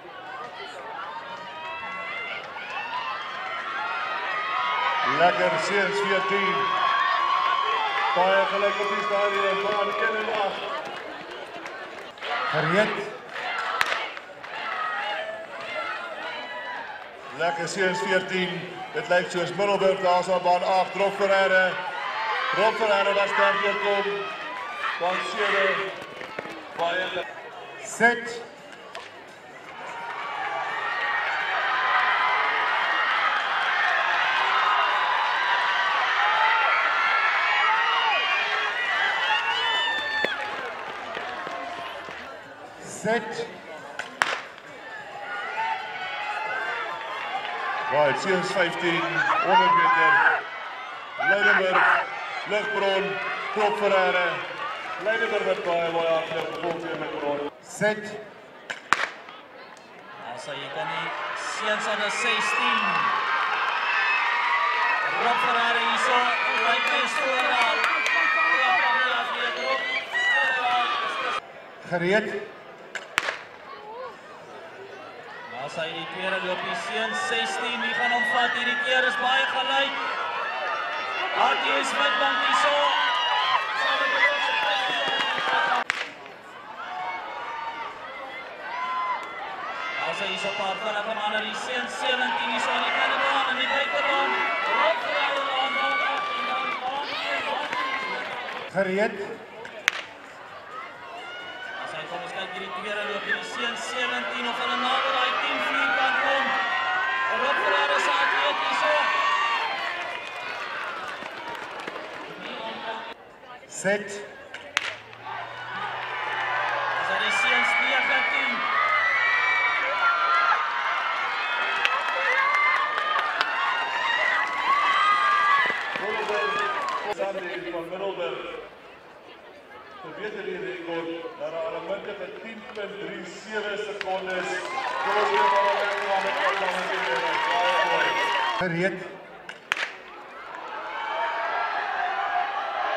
Lekker seuns 14. Baie geluk op die stadion van 1 en 8. Gereed. Lekker seuns 14. Dit lyk soos Middelburg daar's op baan 8 Rob Ferreira. Rob was daar weer kom. Van 7. Baie geluk. Set. Set. Right, seuns 15 100 meter. Leidenburg, Ligbron, Rob Ferreira. Leidenburg het baie baie hardloop gevolg met Ligbron. Set. Also jy kan nie seuns aan 'n 16. Rob Ferrari hierso, is. Ja, ja, ja, Rob. Gereed. Nou sy die tweede loop die seuns 16, wie gaan hom vat hierdie keer is baie gelyk. Hartie is met bank hierso. As hy so paar vinnige manne die seuns 17 hierso aan die binnebaan en die buitebaan. Rob Ferrari aan baan af en dan baan hier. Gereed. As hy kom ons kyk hierdie tweede loop hierdie seun 17 of hulle nader daai 10 4 kan kom. Rob Ferreira se atleet hierso. Set. As hy die seuns 19 Middelburg, Sandy van Middelburg. Verbeter die rekord na 'n aanmuntende 10.37 sekondes. Kom ons weer van hulle aan met almal hier. Baie mooi. Gereed.